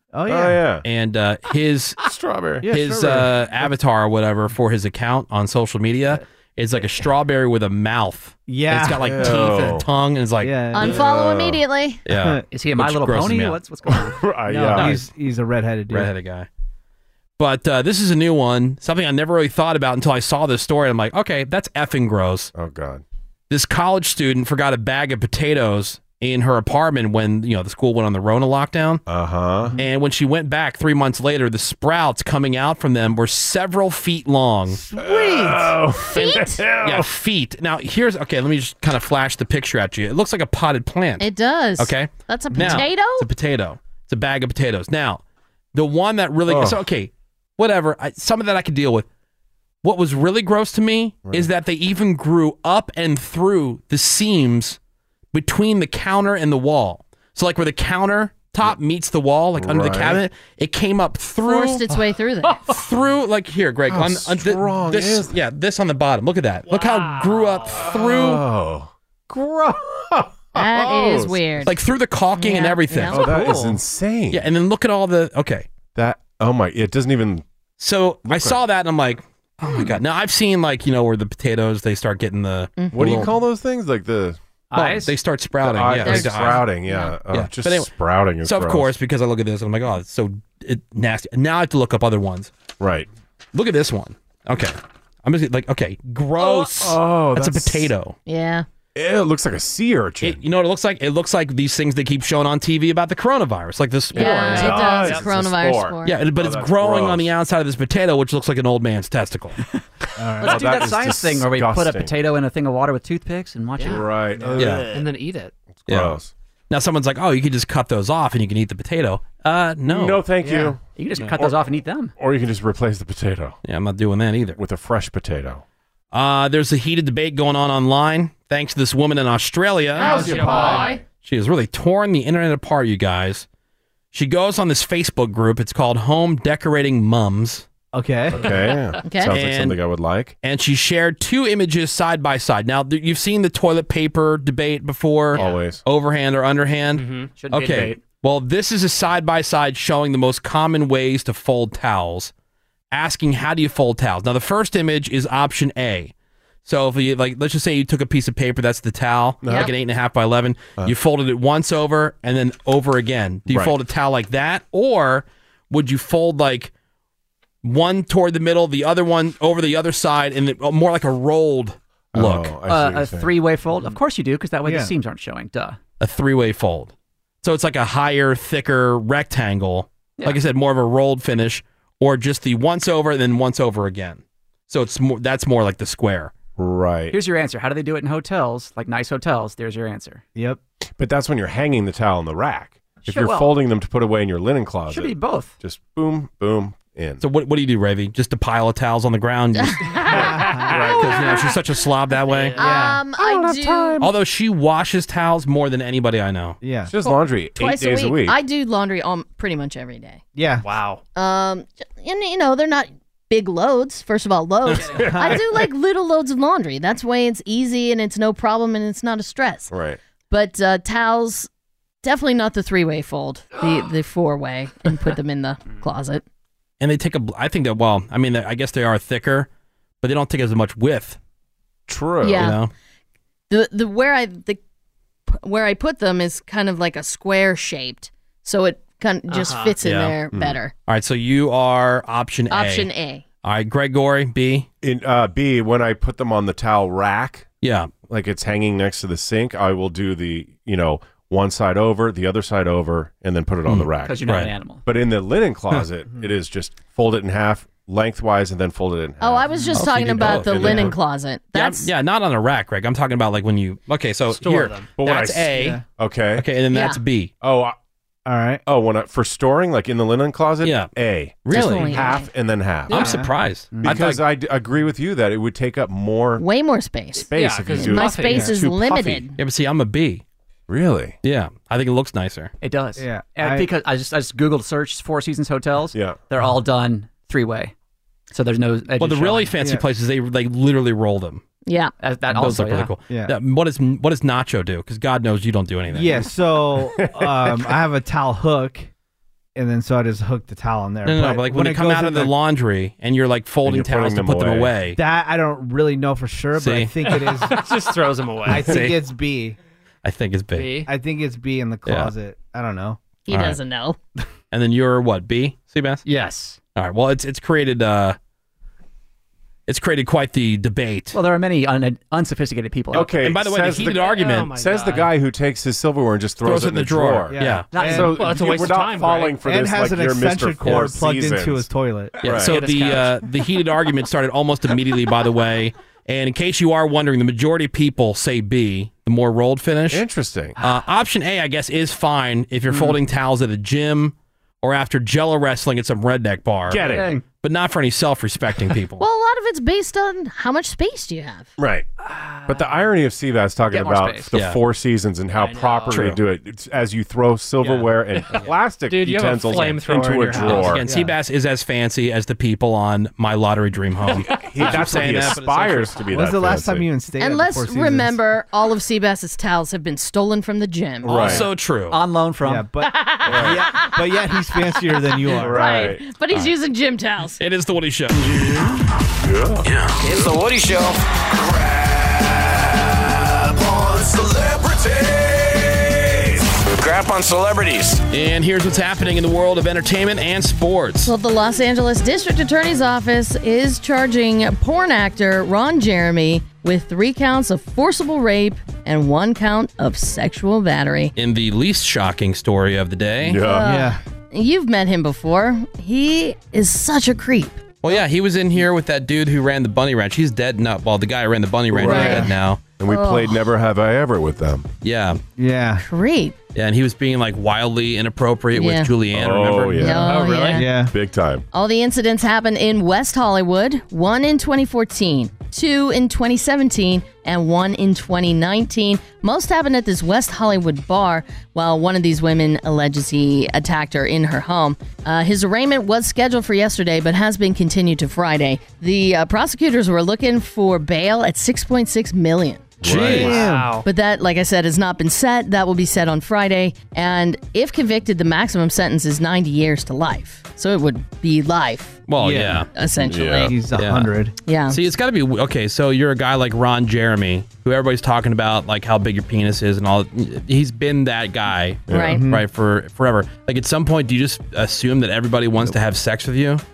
Oh, yeah. Oh, yeah. and uh his strawberry Yeah, his strawberry. uh avatar or whatever for his account on social media is like a strawberry with a mouth Yeah. it's got like teeth and Ew. a tongue and it's like Unfollow immediately. Yeah. Is he a My Which Little grosses me Pony? out. What's what's going on? No, yeah. he's he's a redheaded dude. redheaded guy. But uh, this is a new one, something I never really thought about until I saw this story. And I'm like, okay, that's effing gross. Oh god. This college student forgot a bag of potatoes in her apartment when you know the school went on the Rona lockdown. Uh huh. And when she went back three months later, the sprouts coming out from them were several feet long. Oh, feet. Yeah, feet. Now here's okay. Let me just kind of flash the picture at you. It looks like a potted plant. It does. Okay. That's a Now, potato? it's a potato. It's a bag of potatoes. Now, the one that really Ugh. so okay, whatever. I, some of that I could deal with. What was really gross to me is that they even grew up and through the seams between the counter and the wall. So like where the counter top meets the wall, like under Right. the cabinet, it came up through Forced its way through there. through like here, Greg. How on, on thi- strong this, is yeah, this on the bottom. Look at that. Look how it grew up through. Oh, gross. That is weird. Like through the caulking and Yeah, everything. yeah. Oh, that is insane. Yeah, and then look at all the okay. That oh my, it doesn't even. So I right. saw that and I'm like, oh my god. Now I've seen like you know where the potatoes they start getting the Mm-hmm. What do you little- call those things? Like the well, They start sprouting. The eye- yeah, they're like the eyes. sprouting, yeah. Oh, just sprouting is So of gross. course, because I look at this, I'm like, oh, it's so it, nasty. Now I have to look up other ones. Right. Look at this one. Okay. I'm just like, okay, gross. Oh, that's, that's- a potato. Yeah. Ew, it looks like a sea urchin. you know what it looks like? It looks like these things they keep showing on TV about the coronavirus, like the spore. Yeah, and it stuff. does. It's a Coronavirus spore. spore. Yeah, but Oh, it's that's growing gross. on the outside of this potato, which looks like an old man's testicle. Let's do that, science thing where we put a disgusting. potato in a thing of water with toothpicks and watch it. Right. Yeah. And then eat it. Yeah. Gross. Now someone's like, "Oh, you can just cut those off and you can eat the potato." Uh, no, No, thank Yeah. you. You can just Yeah. cut those off and eat them. Or you can just replace the potato. Yeah, I'm not doing that either. With a fresh potato. Uh, there's a heated debate going on online thanks to this woman in Australia. How's your pie? She has really torn the internet apart, you guys. She goes on this Facebook group. It's called Home Decorating Mums. Okay. Okay. Okay. Sounds like And- something I would like. And she shared two images side by side. Now, th- you've seen the toilet paper debate before. Always. Overhand or underhand. Shouldn't Mm-hmm. be a okay. debate. Well, this is a side by side showing the most common ways to fold towels, asking how do you fold towels. Now, the first image is option A. So if you like, let's just say you took a piece of paper that's the towel, Uh-huh. like an eight and a half by eleven. you folded it once over and then over again. Do you Uh. Right. fold a towel like that, or would you fold like one toward the middle, the other one over the other side, and then, more like a rolled Oh, look? Uh, a three-way fold. Of course you do, because that way Yeah. the seams aren't showing. Duh. a three-way fold. So it's like a higher, thicker rectangle. Like I said, more of a rolled finish, or just the once over and then once over again. So it's more that's more like the square. Right. Here's your answer. How do they do it in hotels, like nice hotels? There's your answer. Yep. But that's when you're hanging the towel in the rack. If Sure, you're well- folding them to put away in your linen closet, Should be both. Just boom, boom, in. So what, what do you do, Ravy? Just a pile of towels on the ground? Just, right, 'cause, you know, she's such a slob that way. Um, I, do Although she washes towels more than anybody I know. Yeah. She does laundry twice a, week. I do laundry um, pretty much every day. Yeah. Wow. Um, and you know they're not big loads. First of all, loads. I do like little loads of laundry. That's why it's easy and it's no problem and it's not a stress. Right. But uh, towels, definitely not the three way fold, the the four way, and put them in the closet. And they take a. I think that. Well, I mean, they- I guess they are thicker, but they don't take as much width. True. Yeah. the the where I the where I put them is kind of like a square shaped, so it kind of just Uh-huh. fits in there Hmm. better. All right. So you are option Hmm. A. Option A. All right, Greg Gory, B. In uh, B, when I put them on the towel rack, yeah, like it's hanging next to the sink, I will do the you know one side over, the other side over, and then put it on Mm. the rack 'Cause you're not an Right. animal. But in the linen closet, it is just fold it in half lengthwise and then fold it in. half. Oh, I was just Oh, so you talking do about both. the Yeah. linen closet. Yeah, I'm- That's yeah, not on a rack, Greg. I'm talking about like when you. Okay, so Store here, them. But when I that's s- A. yeah. Okay. Okay, and then that's Yeah. B. Oh, I, all right. Oh, when I, for storing, like in the linen closet, yeah, A, Really? Definitely half and then half. I'm Yeah. surprised. I because I d- agree with you that it would take up more way more space. space if you do it. my space is Too puffy. limited. Yeah, but see, I'm a B. Really? Yeah, I think it looks nicer. It does. Yeah. I- because I just I just googled search Four Seasons hotels. Yeah. They're all done three way, so there's no. Well, the really fancy places they they literally roll them. Yeah. That, that Those also look really yeah. cool. Now, what does what does Nacho do? Because God knows you don't do anything. Yeah, so um, I have a towel hook, and then so I just hook the towel in there. No, no, no, but like when, they come goes out in of the, laundry and you're like folding you're putting towels to them put them away. away. that I don't really know for sure, but See? I think it is. just throws them away. I think See? it's B. I think it's B. I think it's B in the Yeah. closet. I don't know. He All right. doesn't know. And then you're what B? Seabass? Yes. All right. Well, it's it's created uh, it's created quite the debate. Well, there are many un- unsophisticated people. out there. Okay. says Oh Oh says the guy who takes his silverware and just throws, it in the drawer. Not- so we're not falling for this. like you're Mr. Core his toilet. Yeah, Right. So Get his the couch. uh, the heated argument started almost immediately. By the way, and in case you are wondering, the majority of people say B, the more rolled finish. Interesting. Hmm. Uh, option A, I guess, is fine if you're folding towels at a gym or after Jello wrestling at some redneck bar. Get it. Dang. but not for any self-respecting people. Well, a lot of it's based on how much space do you have. Right. But the irony of Seabass talking Get more about space. the Yeah. four seasons and how proper True. they do it it's as you throw silverware and plastic Dude, you have a utensils into flamethrower a in drawer. your house. Once Again, Seabass is as fancy as the people on My Lottery Dream Home. He- that's what he aspires to be When's the last time you even stayed? And at let's the Four Seasons? remember, all of Seabass's towels have been stolen from the gym. true. On loan from. Yeah, but yeah, but yet he's fancier than you are. Right. But he's All right. using gym towels. It is the Woody Show. Yeah. It's the Woody Show. Grab on celebrities. Grab on celebrities. And here's what's happening in the world of entertainment and sports. Well, the Los Angeles District Attorney's Office is charging porn actor Ron Jeremy with three counts of forcible rape and one count of sexual battery. In the least shocking story of the day. Uh, You've met him before. He is such a creep. Well, yeah, he was in here with that dude who ran the bunny ranch. He's dead now. Well, the guy who ran the bunny ranch is Right. dead now. And we Ugh. played Never Have I Ever with them. Yeah. Yeah. Creep. Yeah, and he was being like wildly inappropriate Yeah. with Julianne, Oh, remember? yeah. Oh, Oh, really? yeah. Big time. All the incidents happened in West Hollywood, one in 2014, two in 2017, and one in 2019. Most happened at this West Hollywood bar, while one of these women alleges he attacked her in her home. Uh, his arraignment was scheduled for yesterday, but has been continued to Friday. The uh, prosecutors were looking for bail at 6.6 million. Jeez. Wow. But that, like I said, has not been set. That will be set on Friday. And if convicted, the maximum sentence is 90 years to life. So it would be life. Well, yeah. Essentially. Yeah. He's a hundred. Yeah. See, it's got to be okay. So you're a guy like Ron Jeremy, who everybody's talking about, like how big your penis is and all. He's been that guy, Right. Mm-hmm. Mhm. Right for forever. Like at some point, do you just assume that everybody wants to have sex with you?